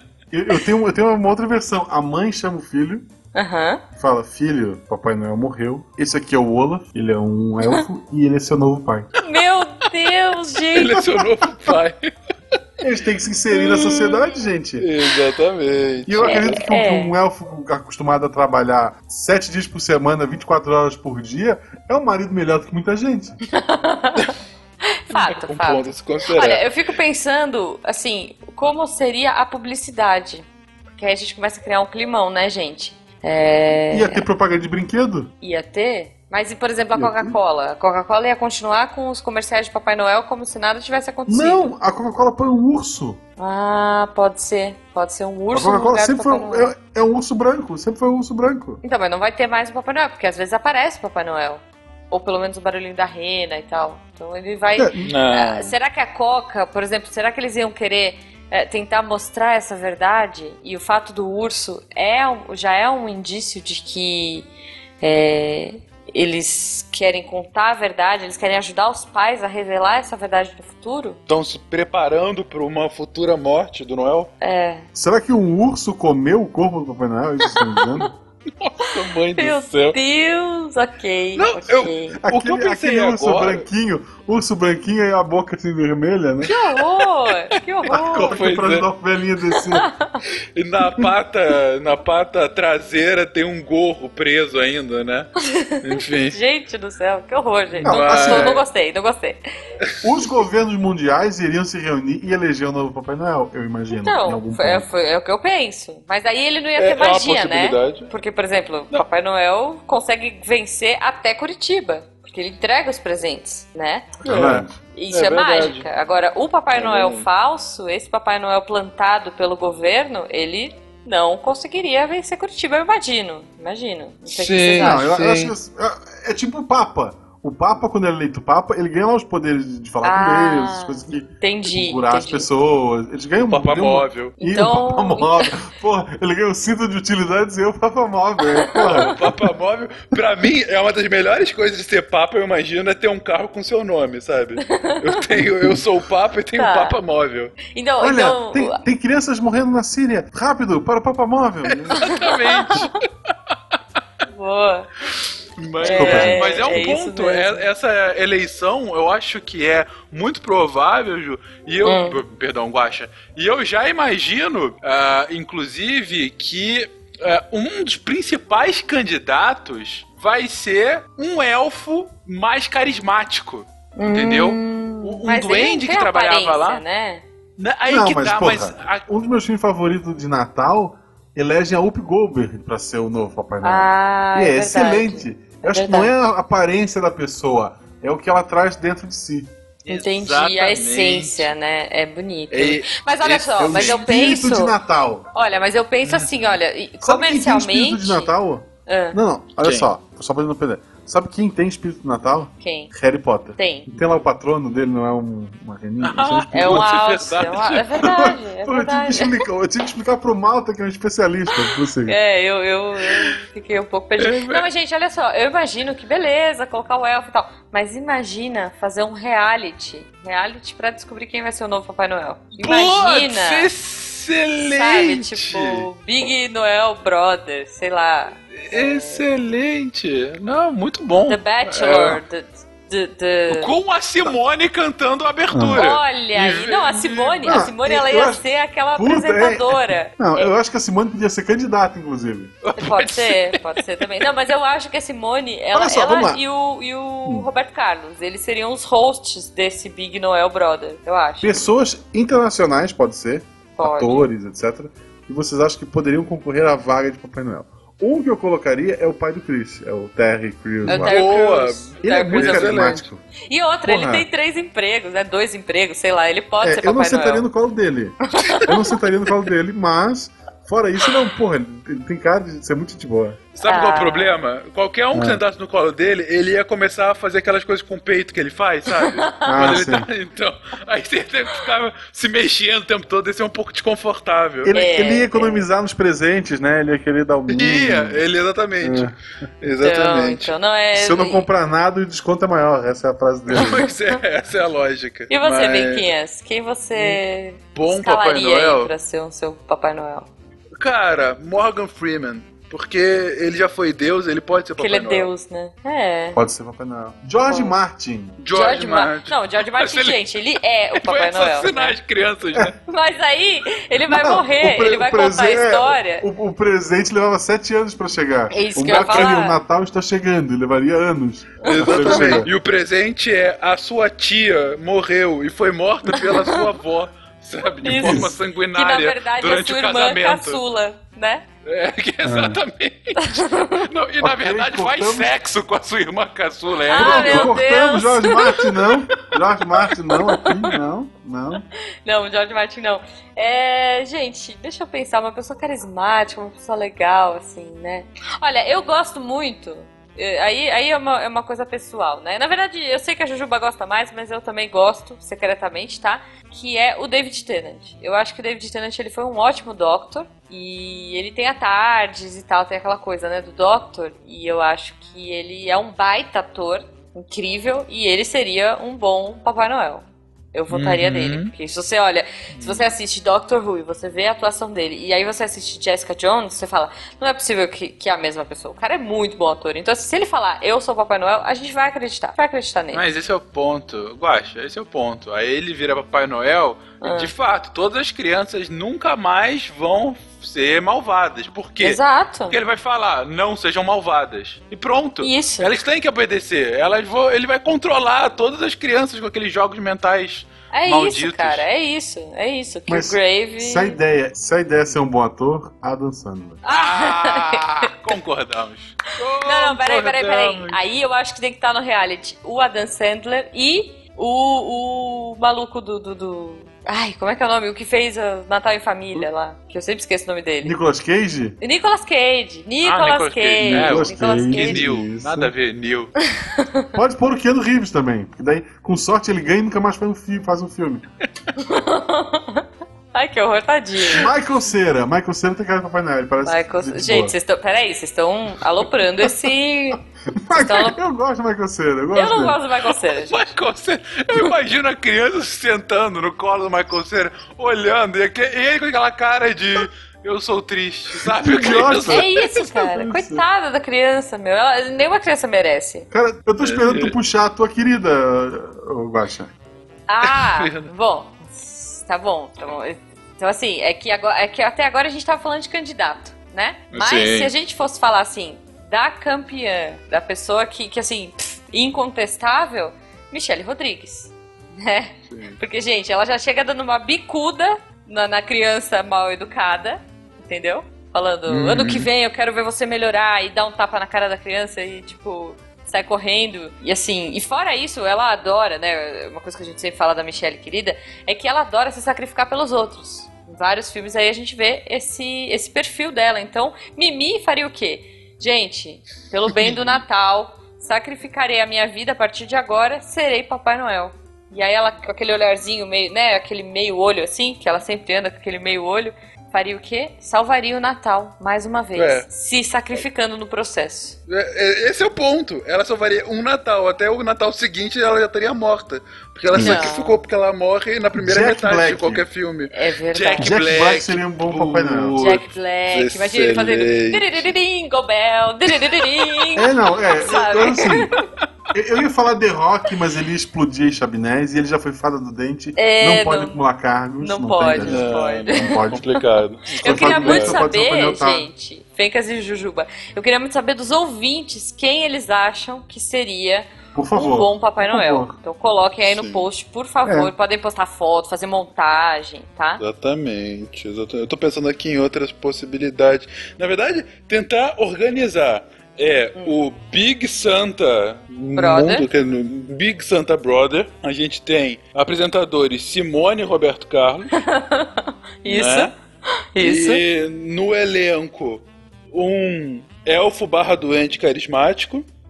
Eu, eu tenho, eu tenho uma outra versão. A mãe chama o filho Aham. e fala: Filho, Papai Noel morreu. Esse aqui é o Olaf, ele é um elfo e ele é seu novo pai. Meu Deus, gente. Ele é seu novo pai. Eles têm que se inserir na sociedade, gente. Exatamente. E eu acredito que um, é. um elfo acostumado a trabalhar sete dias por semana, 24 horas por dia, é um marido melhor do que muita gente. Fato, Um fato. ponto a se considerar. É. Olha, eu fico pensando, assim, como seria a publicidade? Porque aí a gente começa a criar um climão, né, gente? É... Ia ter propaganda de brinquedo? Ia ter? Mas e, por exemplo, a Ia ter? Coca-Cola? A Coca-Cola ia continuar com os comerciais de Papai Noel como se nada tivesse acontecido. Não, a Coca-Cola põe um urso. Ah, pode ser. Pode ser um urso a no Coca-Cola lugar do sempre foi Papai um- Noel. é, é um urso branco, sempre foi um urso branco. Então, mas não vai ter mais o Papai Noel, porque às vezes aparece o Papai Noel. Ou pelo menos o barulhinho da rena e tal. Então ele vai... É, Não. Ah, Será que a Coca, por exemplo, será que eles iam querer eh, tentar mostrar essa verdade? E o fato do urso é um- já é um indício de que eh, eles querem contar a verdade, eles querem ajudar os pais a revelar essa verdade no futuro? Estão se preparando para uma futura morte do Noel? É. Será que um urso comeu o corpo do Papai Noel? Isso que vocês estão dizendo? Nossa, mãe Meu do céu. Deus, ok. Não, ok. O que eu pensei aquele urso agora- branquinho, urso branquinho e a boca assim vermelha, né? Que horror! Que horror! Coca Pois pra é. ajudar o velhinho a descer. E na pata, na pata traseira tem um gorro preso ainda, né? Enfim. Gente do céu, que horror, gente. Não, Não, assim, não- é. não gostei, não gostei. Os governos mundiais iriam se reunir e eleger o novo Papai Noel, eu imagino. em Então, algum foi- é, ponto. foi- é o que eu penso. Mas aí ele não ia É, ter é uma magia, né? possibilidade. Porque, por exemplo, Não. Papai Noel consegue vencer até Curitiba. Porque ele entrega os presentes, né? Verdade. Isso é, É verdade. mágica. Agora, o Papai É Noel verdade. falso, esse Papai Noel plantado pelo governo, ele não conseguiria vencer Curitiba, eu imagino. Imagino. Não sei o que Sim. vocês Não, acham. eu, eu acho Sim. que assim, é, é tipo o Papa. O Papa, quando ele é eleito Papa, ele ganha lá os poderes de- de falar Ah, com Deus, essas coisas que Entendi. curar as entendi. pessoas. Eles ganham O Papa deu um- móvel. Ih, Então- o Papa Móvel. Porra, ele ganha o cinto de utilidades e eu, o Papa Móvel. Porra. O Papa móvel, pra mim, é uma das melhores coisas de ser Papa, eu imagino, é ter um carro com seu nome, sabe? Eu tenho, eu sou o Papa e tenho Tá. o Papa móvel. Então, Olha, então tem, tem crianças morrendo na Síria. Rápido, para o Papa Móvel. Exatamente. boa. Mas Desculpa, é, gente. mas é um É isso ponto. mesmo. é- essa eleição, eu acho que é muito provável, Ju. E eu. Hum. p- Perdão, Guaxa. E eu já imagino, ah, inclusive, que ah, um dos principais candidatos vai ser um elfo mais carismático. Entendeu? Um, um Hum, Mas ele duende tem que trabalhava aparência, lá. Né? Na- Aí Não, que mas, tá, porra, mas. a- Um dos meus filmes favoritos de Natal elegem a Up Goldberg pra ser o novo Papai Noel. Ah, e é, é excelente. Eu acho que não é a aparência da pessoa, é o que ela traz dentro de si. Entendi, a Exatamente. essência, né? É bonito. É- mas olha só, excelente. mas eu um Espírito penso. de Natal. Olha, mas eu penso assim, olha, e Hum. Sabe quem tem espírito comercialmente. de Natal? Ah, Não, não, olha Quem? só, só pra não perder. Sabe quem tem espírito de Natal? quem? Harry Potter. Tem. Tem lá o patrono dele, não é um, uma reninha? não sei o que. É um Nossa, é alce, é, um alce. é Pô, verdade, é eu, tive que verdade. explicar, eu tive que explicar pro Malta, que é um especialista. Você. É, eu, eu, eu fiquei um pouco É, perdida. Não, mas gente, olha só, eu imagino que beleza, colocar o elfo e tal. Mas imagina fazer um reality. Reality pra descobrir quem vai ser o novo Papai Noel. Imagina! Putz, Sabe, excelente! tipo, Big Noel Brother, sei lá. Excelente! Não, muito bom. The é. Bachelor, The, the, the- Com a Simone cantando a abertura. Olha aí, não, a Simone, a Ah, Simone eu ela ia acho- ser aquela Puta, é. apresentadora. Não, eu acho que a Simone podia ser candidata, inclusive. Pode ser, pode ser também. Não, mas eu acho que a Simone, ela, Olha só, ela vamos lá. Hum. e o, e o Roberto Carlos, eles seriam os hosts desse Big Noel Brother, eu acho. Pessoas internacionais, pode ser, Pode. atores, etc. E vocês acham que poderiam concorrer à vaga de Papai Noel? Um que eu colocaria é o pai do Chris, é o Terry Crews. É o lá. Terry Boa. Crews. Ele é Terry muito Crews Crews é carismático. E outra, ele Porra. tem três empregos, né? Dois empregos, sei lá, ele pode É, ser eu não Papai sentaria Noel. no colo dele. Eu não sentaria no colo dele, mas, fora isso, ele é um porra, ele ele tem cara de ser muito de boa. Sabe qual é Ah. o problema? Qualquer Ah. um que sentasse no colo dele, ele ia começar a fazer aquelas coisas com o peito que ele faz, sabe? Ah, ele sim. tá- então, aí você tem que ficar se mexendo o tempo todo, isso é um pouco desconfortável. Ele, É, ele é. ia economizar nos presentes, né? Ele ia querer dar o mínimo. Ia, ele exatamente. Ah. Então, Exatamente. então não é. Se eu não comprar nada, o desconto é maior. Essa é a frase dele. Pois é, essa é a lógica. então. E você, Mas- Benquinhas? Quem você Bom escalaria Papai Noel? aí pra ser o seu Papai Noel? Cara, Morgan Freeman. Porque ele já foi Deus, ele pode ser Porque Papai ele é Noel. Deus, né? É. Pode ser Papai Noel. George Martin. George, Mar- Martin. Não, George Martin, Mas ele- gente, ele é o Vai Papai Noel. assassinar né? as crianças, né? Mas aí ele vai Não, morrer, o pre- ele vai o contar a presente- história. O, o presente levava sete anos pra chegar. É isso o que eu ia Natal- falar. O Natal está chegando, ele levaria anos. pra chegar. Exatamente. E o presente é a sua tia morreu e foi morta pela sua avó. Sabe, de Isso. forma Que na sanguinária verdade é durante sua o irmã casamento. caçula, né? É, que- exatamente. Não, e na Ok, verdade faz cortamos. sexo com a sua irmã caçula. É, Ah, óbvio. meu Cortamos Deus. George Martin, não. George Martin, não. Aqui, não. Não. Não, o George Martin não. É, gente, deixa eu pensar, uma pessoa carismática, uma pessoa legal, assim, né? Olha, eu gosto muito. é, Aí, aí é, uma, é uma coisa pessoal, né? Na verdade, eu sei que a Jujuba gosta mais, mas eu também gosto, secretamente, tá? Que é o David Tennant. Eu acho que o David Tennant ele foi um ótimo Doctor. E ele tem a tardes e tal, tem aquela coisa, né, do Doctor. E eu acho que ele é um baita ator, incrível, e ele seria um bom Papai Noel. Eu votaria Uhum. nele. Porque se você olha, se você assiste Doctor Who e você vê a atuação dele, e aí você assiste Jessica Jones, você fala, não é possível que, que é a mesma pessoa. O cara é muito bom ator. Então, se ele falar, eu sou o Papai Noel, a gente vai acreditar. Vai acreditar nele. é Mas esse é o ponto, Guaxa, esse é o ponto. Aí ele vira Papai Noel De Ah. fato, todas as crianças nunca mais vão ser malvadas. Por quê? Exato. Porque ele vai falar, não sejam malvadas. E pronto. é Isso. Elas têm é que obedecer. Elas vão, ele vai controlar todas as crianças com aqueles jogos mentais. É Malditos. isso, cara. É isso. É isso. Que Mas o Grave. Se a, ideia, se a ideia é ser um bom ator, Adam Sandler. Ah, concordamos. Não, não, peraí, peraí, peraí. Concordamos. Aí eu acho que tem que estar no reality o Adam Sandler e o, o maluco do, do, do- Ai, como é que é o nome? O que fez o Natal em Família lá. Que eu sempre esqueço o nome dele. Nicolas Cage? Nicolas Cage. Ah, Nicolas Nicolas Cage. Cage. É, eu Nicolas gostei. E Cage. Neil, Isso. nada a ver, Neil. Pode pôr o Keanu Reeves também. Porque daí, com sorte, ele ganha e nunca mais faz um filme. Faz um filme. Ai, que horror, tadinho. Michael Cera. Michael Cera tem cara de Papai Noel. Ele parece Michael... Gente, vocês estão. Peraí, vocês estão aloprando esse. vocês estão- Eu gosto do Michael Cera. Eu gosto Eu não dele. gosto do Michael Cera, gente. Michael Cera, eu imagino a criança se sentando no colo do Michael Cera, olhando, e, aque- e ele com aquela cara de eu sou triste, sabe? A criança- É isso, cara. Coitada da criança, meu. Ela- nenhuma criança merece. Cara, eu tô esperando tu puxar a tua querida, ô, Guaxa. Ah, bom. Tá bom, tá bom. Então, assim, é que, agora- é que até agora a gente tava falando de candidato, né? Mas Sim. se a gente fosse falar, assim, da campeã, da pessoa que, que assim, pff, incontestável, Michelle Rodrigues, né? Porque, gente, ela já chega dando uma bicuda na, na criança mal educada, entendeu? Falando, ano que vem eu quero ver você melhorar e dá um tapa na cara da criança e, tipo, sai correndo. E assim, e fora isso, ela adora, né? Uma coisa que a gente sempre fala da Michelle querida, é que ela adora se sacrificar pelos outros. Em vários filmes aí a gente vê esse, esse perfil dela. Então, Mimi faria o quê? Gente, pelo bem do Natal, sacrificarei a minha vida a partir de agora, serei Papai Noel. E aí ela, com aquele olharzinho meio, né? Aquele meio olho assim, que ela sempre anda com aquele meio olho, faria o quê? Salvaria o Natal, mais uma vez. É. Se sacrificando no processo. É, é, Esse é o ponto. Ela salvaria um Natal. Até o Natal seguinte ela já estaria morta. Porque ela Não. sacrificou, porque ela morre na primeira Jack metade Black. de qualquer filme. É verdade. Jack Black, Black. seria um bom Papai Noel. Boa. Jack Black, imagina ele fazendo Excelente. "Diriririm, go Bell, diriririm". É, não, é. Sabe? Então, assim, eu- eu ia falar The Rock, mas ele explodia em Chabinés e ele já foi fada do dente. É, não pode não- acumular cargos. não tem pode. dessa. pode. Não pode. Complicado. Eu queria Pode- muito só pode ser saber, Papai Noel, tá? gente, Fencas e Jujuba, eu queria muito saber dos ouvintes quem eles acham que seria Por favor. um bom Papai Por Noel. favor. É. Então coloquem aí no Sim. post, por favor. Podem postar foto, fazer montagem, Né? tá? Exatamente, exatamente. Eu tô pensando aqui em outras possibilidades. Na verdade, tentar organizar. É, o Big Santa Hum. Brother. Mundo, que é no Big Santa Brother. A gente tem apresentadores Simone e Roberto Carlos. Isso, Né? isso. E no elenco, um elfo barra doente carismático.